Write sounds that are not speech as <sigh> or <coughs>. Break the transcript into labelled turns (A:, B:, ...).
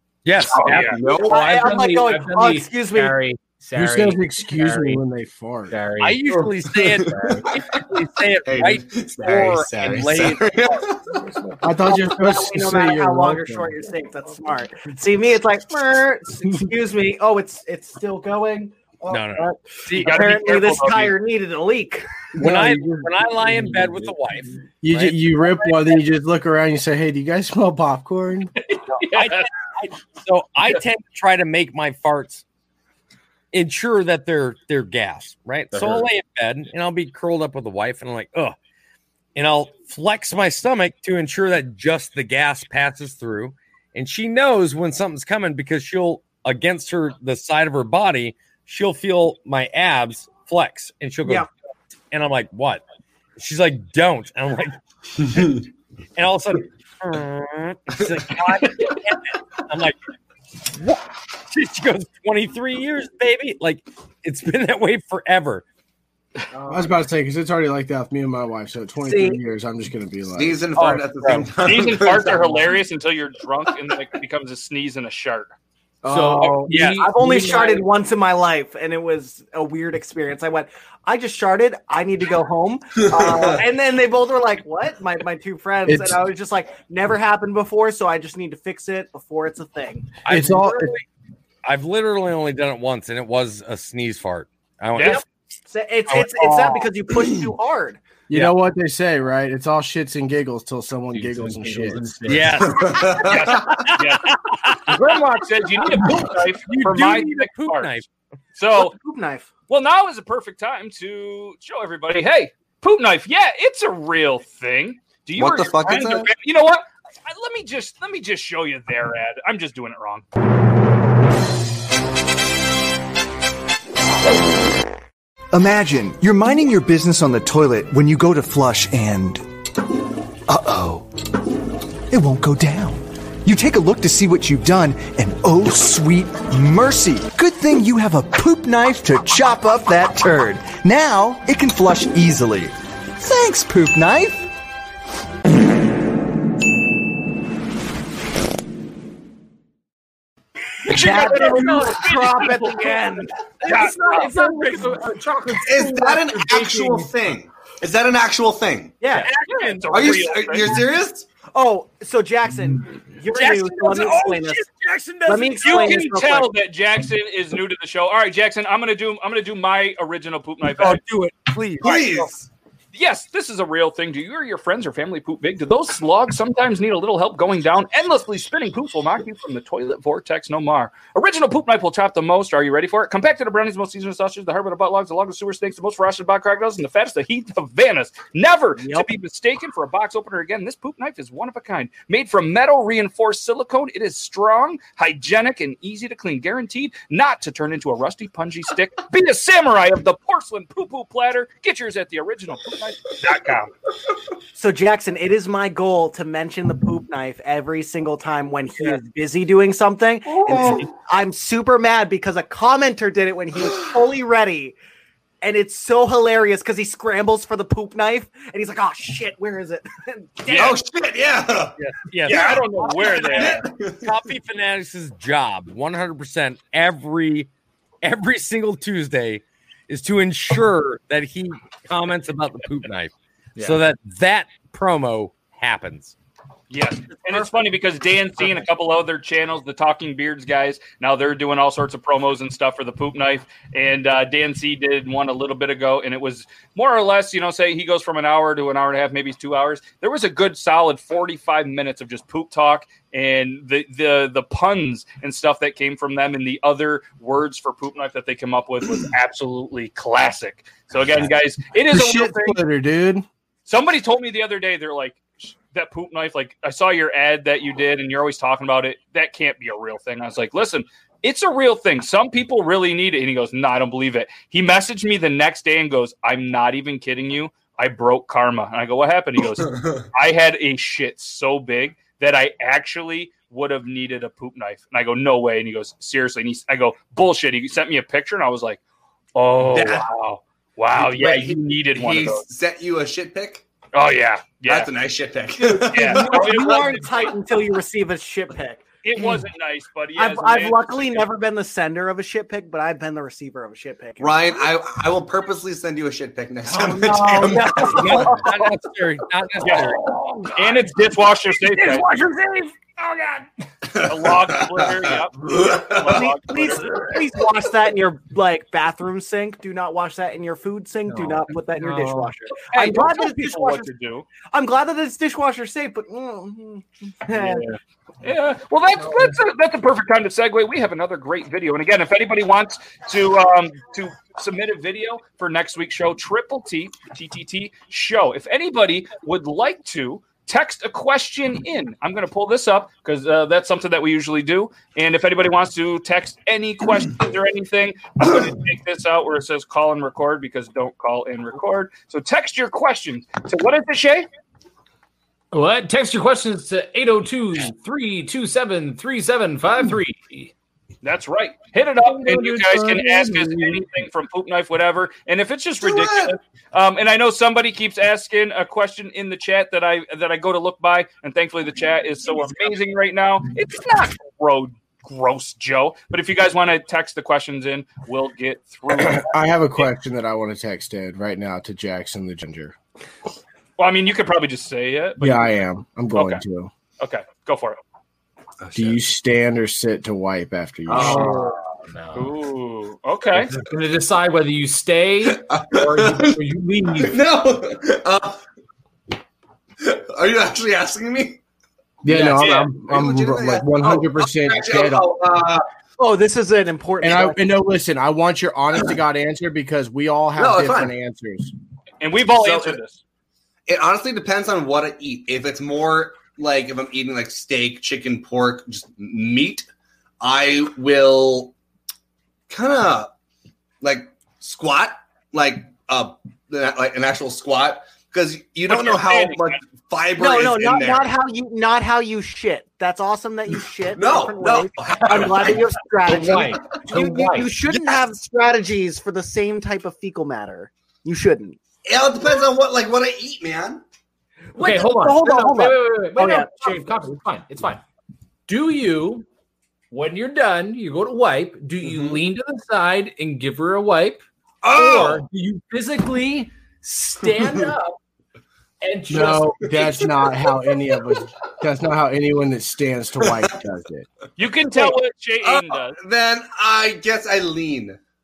A: Yes.
B: Oh, yeah.
A: absolutely.
C: No,
D: I, am like going, oh, excuse me.
C: Harry,
E: Who
C: Sorry.
E: says excuse
C: Sorry.
E: me when they fart?
C: Sorry.
A: I usually say it. I usually say it
F: <laughs> Hey,
A: right
F: sorry,
A: before
F: sorry,
A: and lay it
E: I thought you were supposed to
D: no
E: say
D: matter
E: you're
D: how long or
E: welcome.
D: short you're safe. That's smart. See me, it's like, "Mer, excuse me. Oh, it's it's still going. Oh,
A: No, no,
D: uh,
A: See,
B: gotta be
D: apparently,
B: careful,
D: this
B: Bubby.
D: tire needed a leak.
A: when
E: No,
A: I
E: you just-
A: when I lie in bed with the
F: <laughs>
A: wife,
E: You ju-
A: Right?
E: you rip one, then you just look around. and You say, "Hey, do you guys smell popcorn?"
B: Yeah.
A: so I tend to try to make my farts ensure that they're they're gas, right?
C: They're
A: so I'll
C: hurt.
A: lay in bed and I'll be curled up with the wife, and I'm like, ugh. And I'll flex my stomach to ensure that just the gas passes through. And she knows when something's coming because she'll against her the side of her body, she'll feel my abs flex and she'll go,
D: Yeah.
A: and I'm like, what? She's like, don't. And I'm like, and all of a sudden, <laughs> "Uh," she's like, "God damn it." I'm like, what? She <laughs> she goes, 23 years, baby. Like, it's been that way forever.
E: I was about to say because it's already like that with me and my wife. So twenty three years, I'm just gonna be like,
F: Sneeze and fart at the same time.
B: Sneeze and farts
F: <laughs>
B: are hilarious until you're drunk and then it becomes a sneeze and a shart.
D: uh,
E: "Oh,
A: yeah.
D: I've only sharded once in my life, and it was a weird experience. I went, I just sharded. I need to go home. Uh, and then they both were like, "What?" My my two friends,
E: It's-
D: and I was just like, "Never happened before, so I just need to fix it before it's a thing."
E: It's all-
A: literally- I've literally only done it once, and it was a sneeze fart. I went,
B: Yeah.
D: So it's
A: Oh,
D: it's it's not because you push too
A: <clears throat>
D: hard.
E: you
A: Yeah.
E: know what they say, right? It's all shits and giggles till someone
C: Jesus,
E: giggles and
C: giggles and
E: shits."
C: shits.
A: yes,
B: <laughs> Grandma says you need a poop knife
A: You
B: for
A: do
B: my
A: need a
B: thick
A: poop
B: farts.
A: knife. Oh.
B: So
D: Poop knife.
B: Well, now is a perfect time to show everybody. Hey, poop knife. Yeah, it's a real thing. Do you
F: What
B: or
F: the
B: your
F: fuck
B: friend
F: is
B: or-
F: that?
B: You know what? I- let me just let me just show you their ad. I'm just doing it wrong.
G: Imagine you're minding your business on the toilet when you go to flush and. Uh oh. It won't go down. You take a look to see what you've done, and oh sweet mercy! Good thing you have a poop knife to chop up that turd. Now it can flush easily. Thanks, poop knife!
D: That
B: <laughs>
D: little drop at the end.
C: It's not, it's not like it's a, a chocolate.
F: Is that an
C: You're baking.
F: actual thing? Is that an actual thing?
D: Yeah.
B: Yeah, it's a
F: Are you
B: real
F: are,
B: thing.
F: you're serious?
D: Oh, so Jackson, you're new. So let me
A: Jackson doesn't- oh,
D: explain this.
A: shit, Jackson
D: Let me
A: doesn't.
B: You
D: explain this.
B: can
D: real quick.
B: tell that Jackson is new to the show. All right, Jackson, I'm gonna do I'm gonna do my original poop knife.
A: Oh,
B: ad.
A: do it, please.
F: Please.
B: Yes, this is a real thing. Do you or your friends or family poop big? Do those slugs sometimes need a little help going down? Endlessly spinning poops will knock you from the toilet vortex no more. Original poop knife will chop the most. Are you ready for it? Compacted to brownies, most seasoned sausages, the herb of the butt logs, the log of sewer snakes, the most ferocious bog crocodiles, and the fattest of heath Havanas. Never to be mistaken for a box opener again. This poop knife is one of a kind. Made from metal reinforced silicone, it is strong, hygienic, and easy to clean. Guaranteed not to turn into a rusty, pungy stick. Be a samurai of the porcelain poo poo platter. Get yours at the original
D: So Jackson, it is my goal to mention the poop knife every single time when he is busy doing something. And
B: Oh.
D: so I'm super mad because a commenter did it when he was fully ready. And it's so hilarious because he scrambles for the poop knife and he's like, oh shit, where is it? <laughs>
B: <laughs>
F: Oh shit! Yeah.
A: Yes.
B: Yeah, I don't know where they are.
A: Coffee Fanatics' job, 100% every every single Tuesday is to ensure that he comments about the poop knife so that that promo happens.
B: Yes. And it's funny because Dan C and a couple other channels, the Talking Beards guys, now they're doing all sorts of promos and stuff for the poop knife. And uh, Dan C did one a little bit ago, and it was more or less, you know, say he goes from an hour to an hour and a half, maybe it's two hours. There was a good solid 45 minutes of just poop talk and the, the, the puns and stuff that came from them and the other words for poop knife that they come up with was absolutely classic. So, again, guys, it is a real
E: Shit
B: thing.
E: splitter, dude.
B: Somebody told me the other day, they're like, "Sh- that poop knife, like, I saw your ad that you did, and you're always talking about it. That can't be a real thing. I was like, listen, it's a real thing. Some people really need it. And he goes, no, I don't believe it. He messaged me the next day and goes, I'm not even kidding you. I broke karma. And I go, what happened? He goes, I had a shit so big that I actually would have needed a poop knife. And I go, no way. And he goes, seriously. And he, I go, bullshit. He sent me a picture, and I was like, oh,
F: That-
B: wow. Wow. Yeah,
F: Wait,
B: you needed one of
F: he
B: those.
F: sent you a shit pick.
B: Oh, yeah. Yeah.
F: That's a nice shit pick. <laughs>
B: Yeah.
D: you aren't tight until you receive a shit pick.
B: it wasn't nice, but yeah,
D: I've, I've
B: <laughs>
D: luckily never been the sender of a shit pick, but I've been the receiver of a shit pick.
F: Ryan, I, I will purposely send you a shit pic
B: Oh,
F: next time. <laughs>
D: no,
F: Come
D: no. <laughs>
F: on.
D: Not
A: necessary. Not
B: necessary. <laughs> and it's dishwasher safe.
H: Dishwasher
B: safe. A
F: <laughs>
B: log splitter. <laughs> Yep.
F: Oh,
B: A
D: please,
B: log
D: <laughs> please,
B: splitter.
D: please wash that in your like bathroom sink. Do not wash that in your food sink. Do not put that in your
B: No.
D: dishwasher.
B: Hey,
D: I'm
B: don't
D: glad
B: tell
D: that it's
B: people what
D: dishwasher.
B: to do.
D: I'm glad that it's dishwasher safe, but mm,
B: Yeah. Yeah. Well, that's that's a, that's a perfect time to segue. We have another great video, and again, if anybody wants to um, to submit a video for next week's show, Triple T TTT show. If anybody would like to. Text a question in. I'm going to pull this up because uh, that's something that we usually do. And if anybody wants to text any questions or anything, I'm going to take this out where it says call and record because don't call and record. So text your questions. So what is it, Shay?
C: What? Text your questions to 802-327-3753.
B: That's right. Hit it up, and you guys can ask us anything from poop knife, whatever. And if it's just ridiculous, um, and I know somebody keeps asking a question in the chat that I that I go to look by, and thankfully the chat is so amazing right now. It's not gro- gross, Joe. But if you guys want to text the questions in, we'll get through.
C: <coughs>
B: it.
E: I have a question that I want to text in right now to Jackson the Ginger.
B: Well, I mean, you could probably just say it. But
E: Yeah, I am. I'm going
B: Okay.
E: to.
B: Okay, go for it.
E: Do you stand or sit to wipe after you?
C: Oh,
B: Ooh, okay.
C: It's going to decide whether you stay
E: <laughs>
C: or you, or
D: <laughs>
C: you leave.
F: <laughs> No. Uh, are you actually asking me?
E: Yeah, no,
F: Yeah.
E: I'm, I'm, I'm
B: Oh,
E: like 100 percent dead. on.
F: Oh, uh,
D: <laughs> Oh, this is an important.
E: And I
D: question.
E: and no, listen, I want your honest to God answer because we all have
F: No, it's
E: different
F: fine. <laughs>
E: answers.
B: and we've all
F: So-
B: answered this.
F: It honestly depends on what I eat. If it's more like if I'm eating like steak, chicken, pork, just meat, I will kind of like squat, like uh, like an actual squat, because you don't know how much fiber
D: No,
F: is
D: no,
F: in
D: not,
F: there.
D: not how you not how you shit. That's awesome that you shit.
F: No,
D: different
F: no.
D: ways. I'm glad that you have strategy.
C: Why?
D: You, you,
C: Why?
D: you shouldn't have strategies for the same type of fecal matter. You shouldn't.
F: it all depends on what like what I eat, man.
C: Okay,
D: Wait,
C: hold on.
D: hold
C: No,
D: on,
C: no,
D: hold
C: wait,
D: on.
C: Wait, wait, wait. wait
D: Oh,
C: no,
D: yeah,
C: Shane, copy. It's fine. It's fine. Do you, when you're done, you go to wipe, do you
D: Mm-hmm.
C: lean to the side and give her a wipe?
F: Oh,
D: Oh!
C: Or do you physically
D: <laughs>
C: stand up and just.
E: No, that's not how any of us. That's not how anyone that stands
F: <laughs>
E: to wipe does it.
B: You
C: uh,
B: can tell what Jay Aiden does.
F: Then I guess I lean.